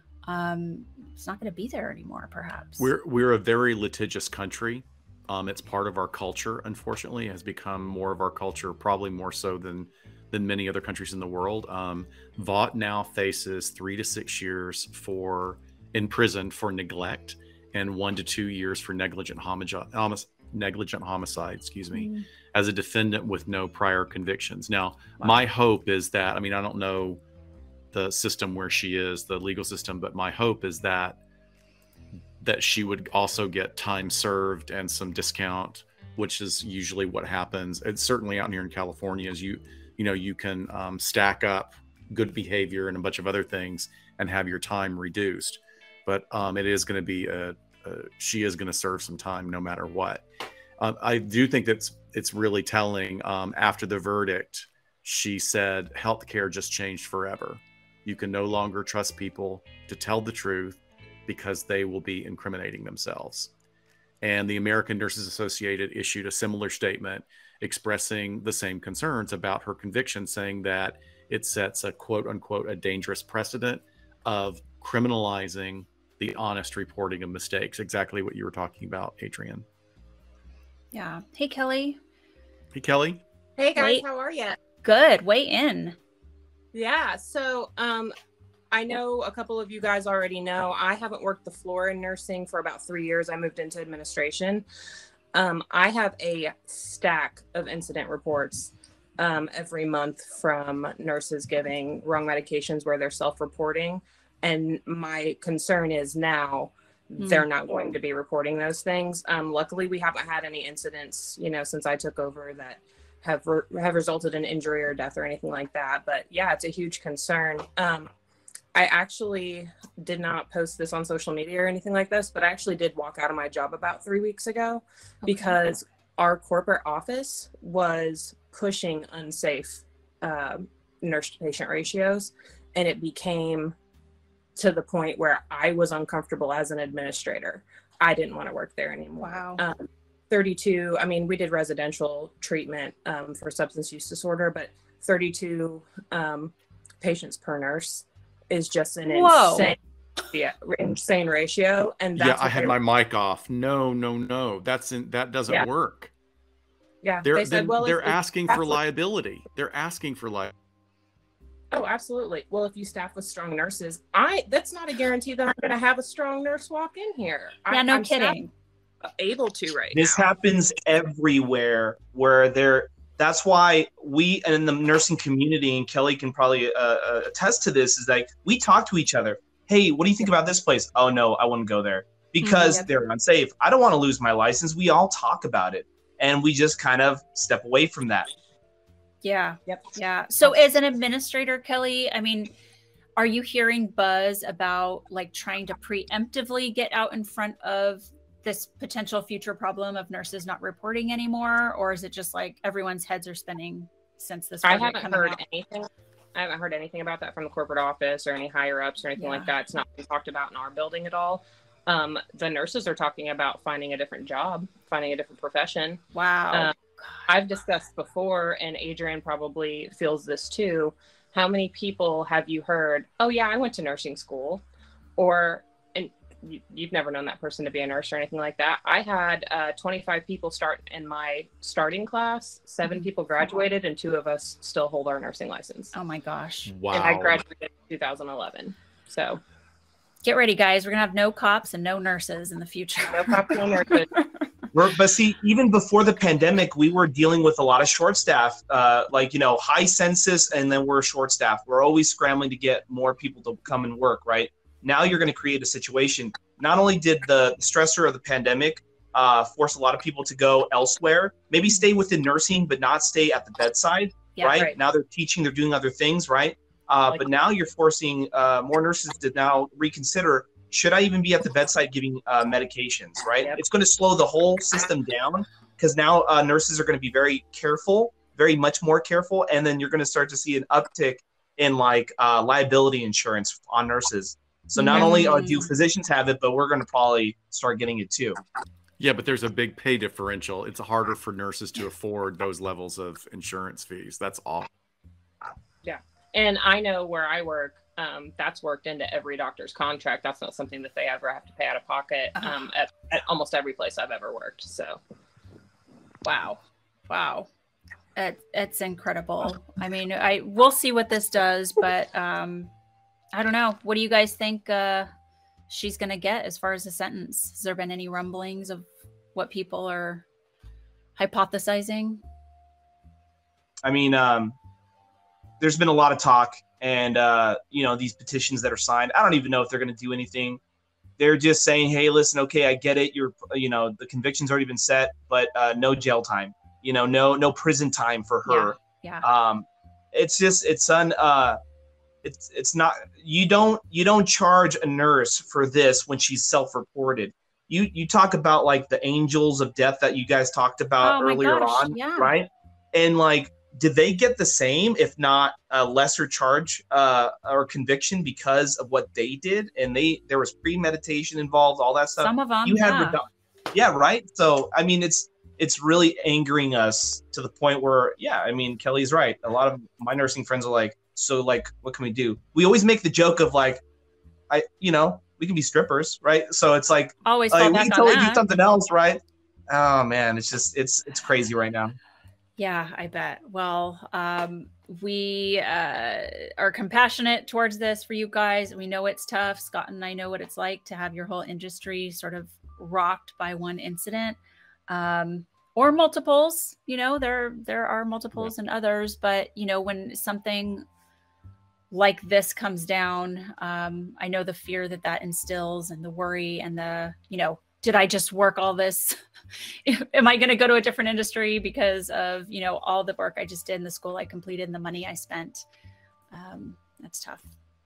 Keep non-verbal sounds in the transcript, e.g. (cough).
um, it's not going to be there anymore. Perhaps we're we're a very litigious country. Um, it's part of our culture. Unfortunately, has become more of our culture, probably more so than than many other countries in the world. Um, Vaught now faces three to six years for in prison for neglect and one to two years for negligent homicide. Negligent homicide, excuse me, mm. as a defendant with no prior convictions. Now, wow. my hope is that I mean I don't know the system where she is, the legal system. But my hope is that that she would also get time served and some discount, which is usually what happens. It's certainly out here in California, is you you know you can um, stack up good behavior and a bunch of other things and have your time reduced. But um, it is going to be a, a, she is going to serve some time no matter what. Um, I do think that's it's really telling. Um, after the verdict, she said, "Healthcare just changed forever. You can no longer trust people to tell the truth because they will be incriminating themselves." And the American Nurses Associated issued a similar statement expressing the same concerns about her conviction, saying that it sets a quote unquote a dangerous precedent of criminalizing the honest reporting of mistakes. Exactly what you were talking about, Adrian. Yeah. Hey, Kelly. Hey, Kelly. Hey, guys. Wait. How are you? Good. Way in. Yeah. So, um, I know a couple of you guys already know I haven't worked the floor in nursing for about three years. I moved into administration. Um, I have a stack of incident reports um, every month from nurses giving wrong medications where they're self reporting. And my concern is now they're not going to be reporting those things. Um, luckily, we haven't had any incidents, you know, since I took over that have re- have resulted in injury or death or anything like that. But yeah, it's a huge concern. Um, I actually did not post this on social media or anything like this, but I actually did walk out of my job about three weeks ago okay. because our corporate office was pushing unsafe uh, nurse to patient ratios. And it became to the point where I was uncomfortable as an administrator. I didn't want to work there anymore. Wow. Um, 32, I mean, we did residential treatment um, for substance use disorder, but 32 um, patients per nurse is just an Whoa. insane yeah, insane ratio. And yeah, I had my mic off. No, no, no. That's in, that doesn't yeah. work. Yeah, they're they said, well, they're asking for liability. They're asking for liability. Oh, absolutely. Well, if you staff with strong nurses, I that's not a guarantee that I'm going to have a strong nurse walk in here. Yeah, I, no I'm kidding. Able to right. This now. happens everywhere where there that's why we and in the nursing community and kelly can probably uh, uh, attest to this is like we talk to each other. Hey what do you think about this place? Oh no i wouldn't go there because mm-hmm. they're unsafe. I don't want to lose my license. We all talk about it and we just kind of step away from that. Yeah. Yep. Yeah. So as an administrator kelly i mean are you hearing buzz about like trying to preemptively get out in front of this potential future problem of nurses not reporting anymore, or is it just like everyone's heads are spinning since this? I haven't heard out? anything. I haven't heard anything about that from the corporate office or any higher ups or anything yeah. like that. It's not been talked about in our building at all. Um, the nurses are talking about finding a different job, finding a different profession. Wow. Um, I've discussed before, and Adrian probably feels this too. How many people have you heard? Oh yeah, I went to nursing school, or you, have never known that person to be a nurse or anything like that. I had uh, 25 people start in my starting class. 7 mm-hmm. people graduated, and two of us still hold our nursing license. Oh my gosh! Wow! And I graduated in 2011. So get ready, guys. We're gonna have no cops and no nurses in the future. No cops, no nurses. (laughs) We're, but see, even before the pandemic, we were dealing with a lot of short staff, uh, like you know, high census, and then we're short staff. We're always scrambling to get more people to come and work, right? Now you're going to create a situation. Not only did the stressor of the pandemic uh, force a lot of people to go elsewhere, maybe stay within nursing, but not stay at the bedside, yeah, right? right? Now they're teaching, they're doing other things, right? Uh, like, but now you're forcing uh, more nurses to now reconsider should I even be at the bedside giving uh, medications, right? Yep. It's going to slow the whole system down because now uh, nurses are going to be very careful, very much more careful, and then you're going to start to see an uptick in like uh, liability insurance on nurses. So not only uh, do physicians have it, but we're going to probably start getting it too. Yeah, but there's a big pay differential. It's harder for nurses to afford those levels of insurance fees. That's all. Yeah, and I know where I work. Um, that's worked into every doctor's contract. That's not something that they ever have to pay out of pocket um, at, at almost every place I've ever worked. So, wow, wow, it, it's incredible. I mean, I we'll see what this does, but um, I don't know. What do you guys think uh, she's going to get as far as a sentence? Has there been any rumblings of what people are hypothesizing? I mean, um, there's been a lot of talk, and uh, you know these petitions that are signed. I don't even know if they're going to do anything. They're just saying, "Hey, listen, okay, I get it. You're, you know, the conviction's already been set, but uh, no jail time. You know, no no prison time for her. Yeah. yeah. Um, it's just it's un. Uh, it's it's not you don't you don't charge a nurse for this when she's self-reported. You you talk about like the angels of death that you guys talked about Oh earlier gosh, on yeah. right? And like did they get the same if not a lesser charge uh or conviction because of what they did? And they there was premeditation involved all that stuff. Some of them, you had yeah. redu- yeah right? So i mean it's it's really angering us to the point where yeah i mean kelly's right. A lot of my nursing friends are like so like what can we do we always make the joke of like i you know we can be strippers right so it's like, always like we can totally do something else right oh man it's just it's it's crazy right now Yeah, I bet. Well, um, we uh, are compassionate towards this for you guys. We know it's tough. Scott and I know what it's like to have your whole industry sort of rocked by one incident um, or multiples. You know, there there are multiples and others, but you know, when something like this comes down, um, I know the fear that that instills and the worry and the you know, did I just work all this? (laughs) am I going to go to a different industry because of you know all the work I just did in the school I completed and the money I spent? Um, that's tough.